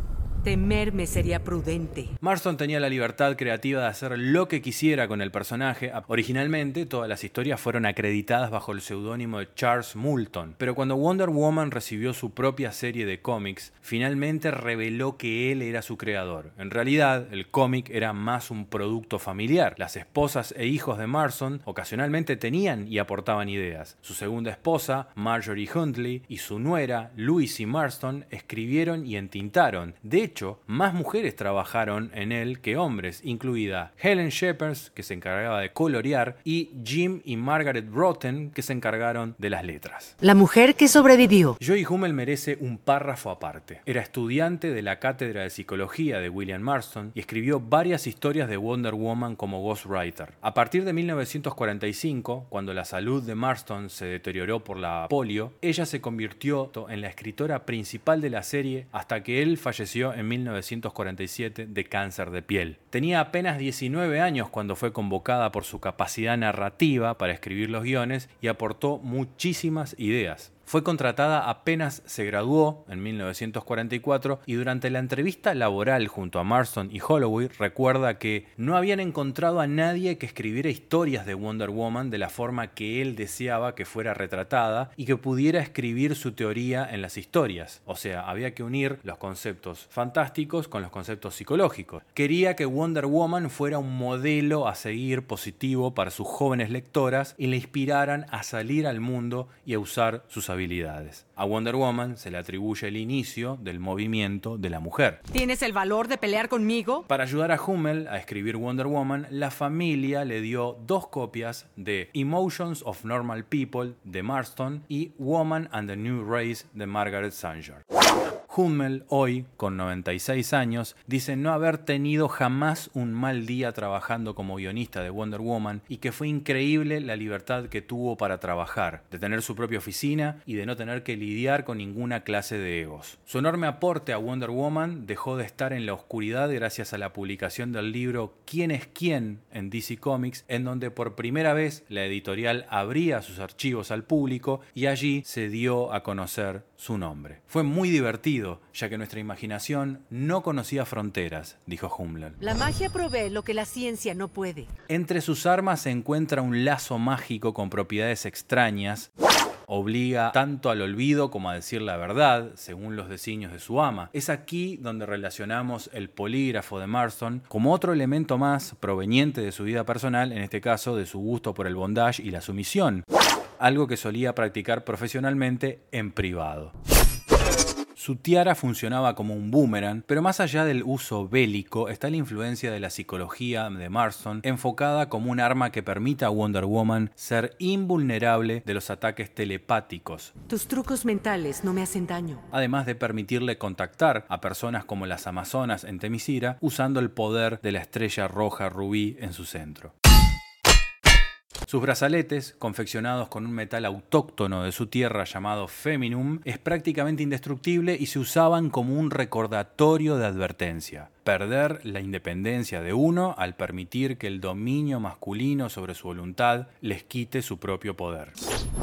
Temerme sería prudente. Marston tenía la libertad creativa de hacer lo que quisiera con el personaje. Originalmente, todas las historias fueron acreditadas bajo el seudónimo de Charles Moulton, pero cuando Wonder Woman recibió su propia serie de cómics, finalmente reveló que él era su creador. En realidad, el cómic era más un producto familiar. Las esposas e hijos de Marston ocasionalmente tenían y aportaban ideas. Su segunda esposa, Marjorie Huntley, y su nuera, Louise Marston, escribieron y entintaron. De hecho, más mujeres trabajaron en él que hombres, incluida Helen Shepard, que se encargaba de colorear, y Jim y Margaret Broughton, que se encargaron de las letras. La mujer que sobrevivió. Joy Hummel merece un párrafo aparte. Era estudiante de la cátedra de psicología de William Marston y escribió varias historias de Wonder Woman como ghostwriter. A partir de 1945, cuando la salud de Marston se deterioró por la polio, ella se convirtió en la escritora principal de la serie hasta que él falleció en 1947 de cáncer de piel. Tenía apenas 19 años cuando fue convocada por su capacidad narrativa para escribir los guiones y aportó muchísimas ideas. Fue contratada apenas se graduó en 1944 y durante la entrevista laboral junto a Marston y Holloway recuerda que no habían encontrado a nadie que escribiera historias de Wonder Woman de la forma que él deseaba que fuera retratada y que pudiera escribir su teoría en las historias. O sea, había que unir los conceptos fantásticos con los conceptos psicológicos. Quería que Wonder Woman fuera un modelo a seguir positivo para sus jóvenes lectoras y le inspiraran a salir al mundo y a usar sus habilidades. A Wonder Woman se le atribuye el inicio del movimiento de la mujer. ¿Tienes el valor de pelear conmigo? Para ayudar a Hummel a escribir Wonder Woman, la familia le dio dos copias de Emotions of Normal People de Marston y Woman and the New Race de Margaret Sanger. Hummel, hoy, con 96 años, dice no haber tenido jamás un mal día trabajando como guionista de Wonder Woman y que fue increíble la libertad que tuvo para trabajar, de tener su propia oficina y de no tener que lidiar con ninguna clase de egos. Su enorme aporte a Wonder Woman dejó de estar en la oscuridad gracias a la publicación del libro ¿Quién es quién? en DC Comics, en donde por primera vez la editorial abría sus archivos al público y allí se dio a conocer su nombre. Fue muy divertido, ya que nuestra imaginación no conocía fronteras, dijo Hummler. La magia provee lo que la ciencia no puede. Entre sus armas se encuentra un lazo mágico con propiedades extrañas obliga tanto al olvido como a decir la verdad, según los designios de su ama. Es aquí donde relacionamos el polígrafo de Marston como otro elemento más proveniente de su vida personal, en este caso de su gusto por el bondage y la sumisión, algo que solía practicar profesionalmente en privado. Su tiara funcionaba como un boomerang, pero más allá del uso bélico está la influencia de la psicología de Marston enfocada como un arma que permita a Wonder Woman ser invulnerable de los ataques telepáticos, Tus trucos mentales no me hacen daño. además de permitirle contactar a personas como las Amazonas en Temisira usando el poder de la estrella roja rubí en su centro. Sus brazaletes, confeccionados con un metal autóctono de su tierra llamado Feminum, es prácticamente indestructible y se usaban como un recordatorio de advertencia. Perder la independencia de uno al permitir que el dominio masculino sobre su voluntad les quite su propio poder.